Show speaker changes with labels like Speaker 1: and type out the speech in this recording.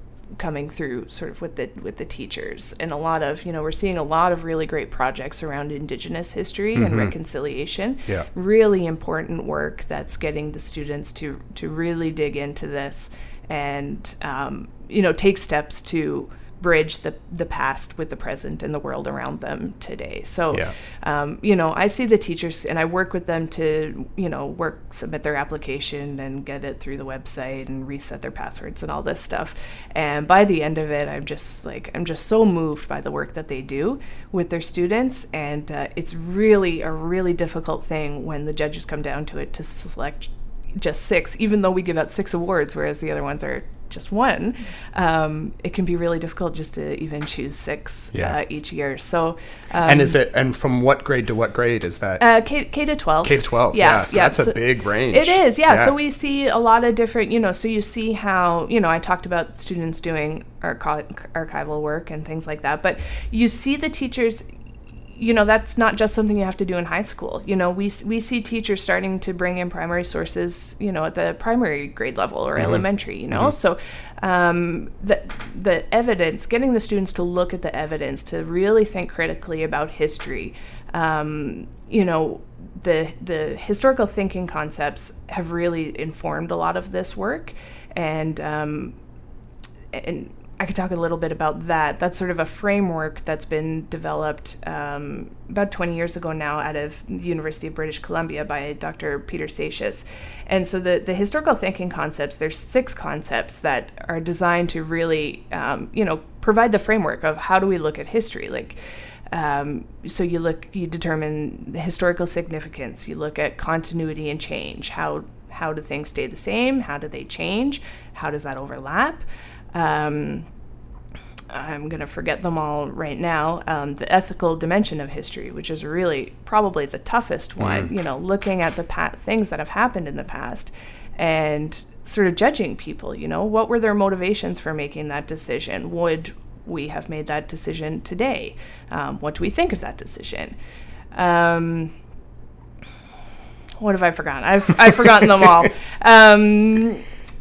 Speaker 1: coming through sort of with the with the teachers and a lot of you know we're seeing a lot of really great projects around indigenous history mm-hmm. and reconciliation
Speaker 2: yeah.
Speaker 1: really important work that's getting the students to to really dig into this and um, you know take steps to bridge the the past with the present and the world around them today. So, yeah. um, you know, I see the teachers and I work with them to, you know, work submit their application and get it through the website and reset their passwords and all this stuff. And by the end of it, I'm just like I'm just so moved by the work that they do with their students, and uh, it's really a really difficult thing when the judges come down to it to select just six, even though we give out six awards, whereas the other ones are just one, um, it can be really difficult just to even choose six yeah. uh, each year. So,
Speaker 2: um, and is it and from what grade to what grade is that?
Speaker 1: Uh, K, K to twelve.
Speaker 2: K to twelve. Yeah, yeah. So yeah. that's so a big range.
Speaker 1: It is. Yeah. yeah. So we see a lot of different. You know, so you see how you know I talked about students doing archival work and things like that, but you see the teachers you know that's not just something you have to do in high school you know we we see teachers starting to bring in primary sources you know at the primary grade level or mm-hmm. elementary you know mm-hmm. so um, the the evidence getting the students to look at the evidence to really think critically about history um, you know the the historical thinking concepts have really informed a lot of this work and um, and I could talk a little bit about that. That's sort of a framework that's been developed um, about 20 years ago now out of the University of British Columbia by Dr. Peter Seixas. And so the, the historical thinking concepts, there's six concepts that are designed to really, um, you know, provide the framework of how do we look at history. Like, um, so you look, you determine the historical significance. You look at continuity and change. How how do things stay the same? How do they change? How does that overlap? Um, I'm going to forget them all right now. Um, the ethical dimension of history, which is really probably the toughest one, you know, looking at the pa- things that have happened in the past and sort of judging people, you know, what were their motivations for making that decision? Would we have made that decision today? Um, what do we think of that decision? Um, what have I forgotten? I've, I've forgotten them all. Um,